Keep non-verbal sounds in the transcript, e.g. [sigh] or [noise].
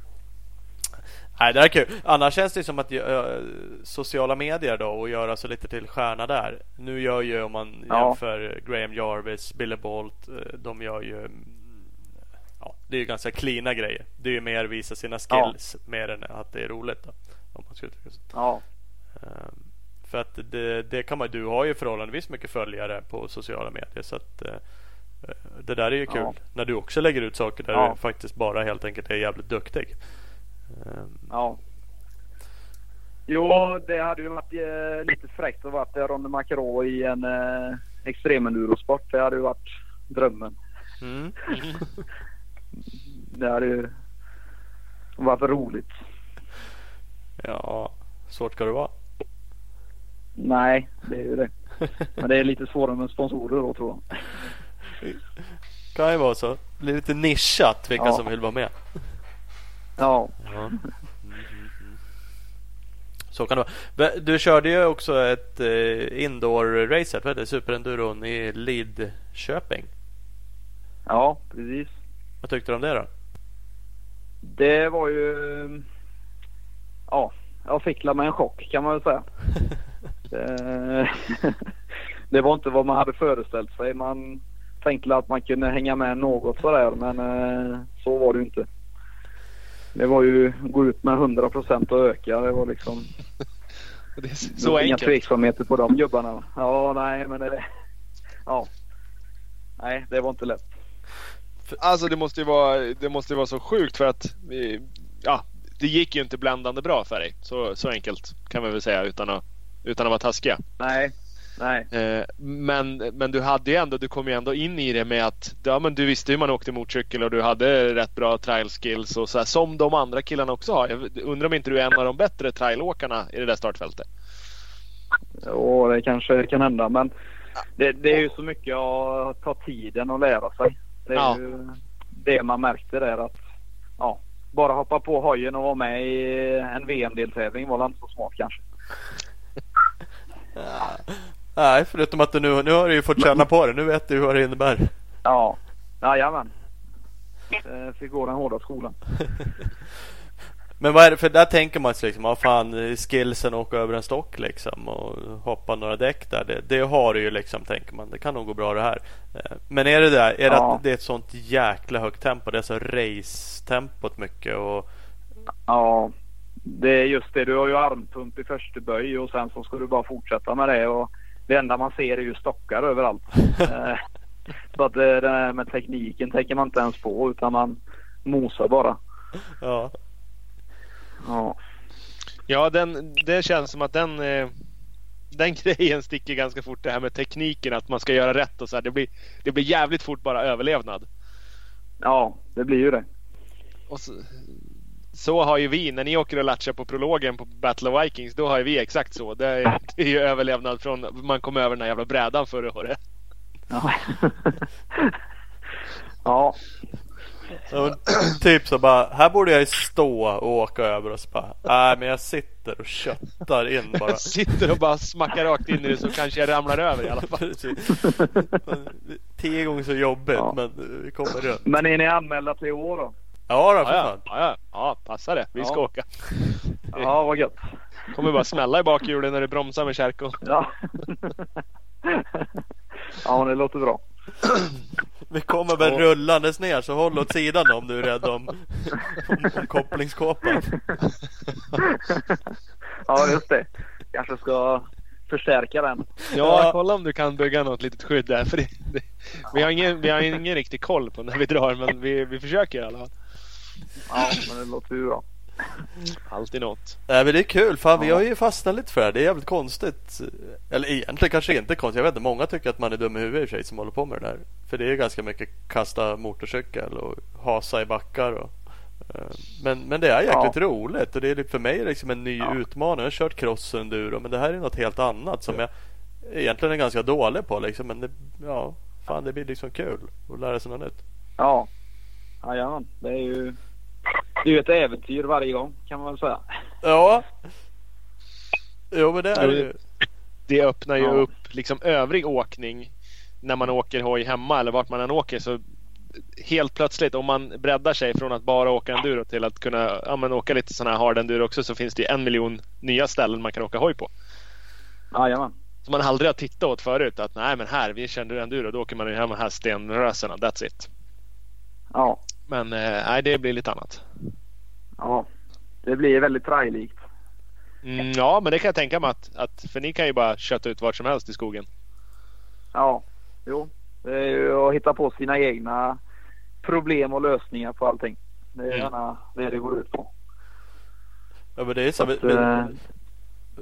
Nej, det är kul. Annars känns det som att uh, sociala medier då och göra så lite till stjärna där. Nu gör ju om man ja. jämför Graham Jarvis, Billy Bolt. Uh, de gör ju mm, ja, det är ju ganska klina grejer. Det är ju mer visa sina skills ja. mer än att det är roligt. Då, om man ska uttrycka Ja. Uh, För att det, det, kan man, du har ju förhållandevis mycket följare på sociala medier. Så att, eh, det där är ju kul. Ja. När du också lägger ut saker där ja. du faktiskt bara helt enkelt är jävligt duktig. Ehm. Ja. Jo, det hade ju varit eh, lite fräckt att vara Ronny Macro i en eh, extremendurosport. Det hade ju varit drömmen. Mm. [laughs] det hade ju varit roligt. Ja, svårt ska det vara. Nej, det är ju det. [laughs] Men det är lite svårare med sponsorer då tror jag. kan ju vara så. Det blir lite nischat vilka ja. som vill vara med. Ja. ja. Så kan det vara. Du körde ju också ett eh, indoor-race, vad heter Superenduron i Lidköping. Ja, precis. Vad tyckte du om det då? Det var ju... Ja, jag fick la mig en chock kan man väl säga. det, [laughs] [laughs] det var inte vad man hade föreställt sig. Man tänkte att man kunde hänga med något sådär men eh, så var det ju inte. Det var ju gå ut med 100 procent och öka. Det var liksom... [laughs] det är så det enkelt. Inga tveksamheter på de gubbarna. Ja, nej men det... Ja. Nej, det var inte lätt. Alltså det måste ju vara, det måste vara så sjukt för att ja, det gick ju inte bländande bra för dig. Så, så enkelt kan man väl säga utan att, utan att vara taskiga. Nej, Nej. Eh, men, men du hade ju ändå, du kom ju ändå in i det med att ja, men du visste hur man åkte motorcykel och du hade rätt bra trial skills och så här, som de andra killarna också har. Jag undrar om inte du är en av de bättre trailåkarna i det där startfältet? Jo, det kanske kan hända men det, det är ju så mycket att ta tiden och lära sig. Det är ja. ju det man märkte där att ja, bara hoppa på hojen och vara med i en VM-deltävling var inte så smart kanske. Nej, förutom att du nu, nu har du ju fått känna på det. Nu vet du vad det innebär. Ja, jajamän. Fick gå den hårda skolan. [laughs] Men vad är det, för där tänker man sig liksom, vad fan skillsen åka över en stock liksom och hoppa några däck där. Det, det, har du ju liksom tänker man. Det kan nog gå bra det här. Eh, men är det där, är det att det är ett sånt jäkla högt tempo? Det är så race-tempot mycket och... Ja, det är just det. Du har ju armpump i första böj och sen så ska du bara fortsätta med det och det enda man ser är ju stockar överallt. [laughs] Eh, så att det där med tekniken tänker man inte ens på utan man mosar bara. Ja. Ja. Ja, den, det känns som att den, eh, den [laughs] grejen sticker ganska fort det här med tekniken att man ska göra rätt och så här. Det blir, det blir jävligt fort bara överlevnad. Ja, det blir ju det. Och så, så har ju vi när ni åker och latchar på prologen på Battle of Vikings. Då har ju vi exakt så. Det är, [laughs] det är ju överlevnad från man kom över den här jävla brädan förra året. Ja. [laughs] ja. Så, [clears throat] typ så bara, här borde jag stå och åka över och så bara, nej men jag sitter och köttar in bara. Jag [laughs] sitter och bara smackar rakt in i det så kanske jag ramlar över i alla fall. [laughs] Tio gånger så jobbigt ja. men vi kommer runt. Men är ni anmälda till år då? Ja då, för ja, fan. Ja, ja, ja, passa det. Vi ska åka. [laughs] Ja, vad gött. Kommer bara smälla i bakhjulen när du bromsar med kärkon. Ja. ja, det låter bra. [clears throat] Vi kommer väl rullandes ner så håll åt sidan om du är rädd om, om, om kopplingskåpan. Ja, just det. Kanske ska förstärka den. Ja, kolla om du kan bygga något litet skydd där. För det, det, vi, har ingen, vi har ingen riktig koll på när vi drar men vi, vi försöker i alla fall. Ja, men det låter ju bra. Alltid något. Nej men det är kul. Fan, vi har ju fastnat lite för det här. Det är jävligt konstigt. Eller egentligen kanske inte konstigt. Jag vet inte. Många tycker att man är dum i huvudet i och för sig som håller på med det där. För det är ganska mycket kasta motorcykel och hasa i backar. Och, eh, men, men det är jäkligt ja. roligt och det är för mig liksom en ny ja. utmaning. Jag har kört cross och enduro men det här är något helt annat som ja. jag egentligen är ganska dålig på. Liksom. Men det, ja, fan, det blir liksom kul att lära sig något nytt. Ja, Jajamän, det är ju det är ju ett äventyr varje gång kan man väl säga. Ja. Jo men det är det ju. Det öppnar ju ja. upp liksom övrig åkning när man åker hoj hemma eller vart man än åker. Så helt plötsligt om man breddar sig från att bara åka enduro till att kunna ja, men åka lite sådana här hard enduro också så finns det en miljon nya ställen man kan åka hoj på. Jajamän. Som man aldrig har tittat åt förut. Att nej men här, vi känner enduro. Då åker man ju hem med här stenrösarna. That's it. Ja. Men eh, nej, det blir lite annat. Ja, det blir väldigt trajlikt. Mm, ja, men det kan jag tänka mig att, att... För ni kan ju bara kötta ut vart som helst i skogen. Ja, jo. Det är ju att hitta på sina egna problem och lösningar på allting. Det är Mm. gärna det det går ut på. Ja, men det är så, att, men, eh,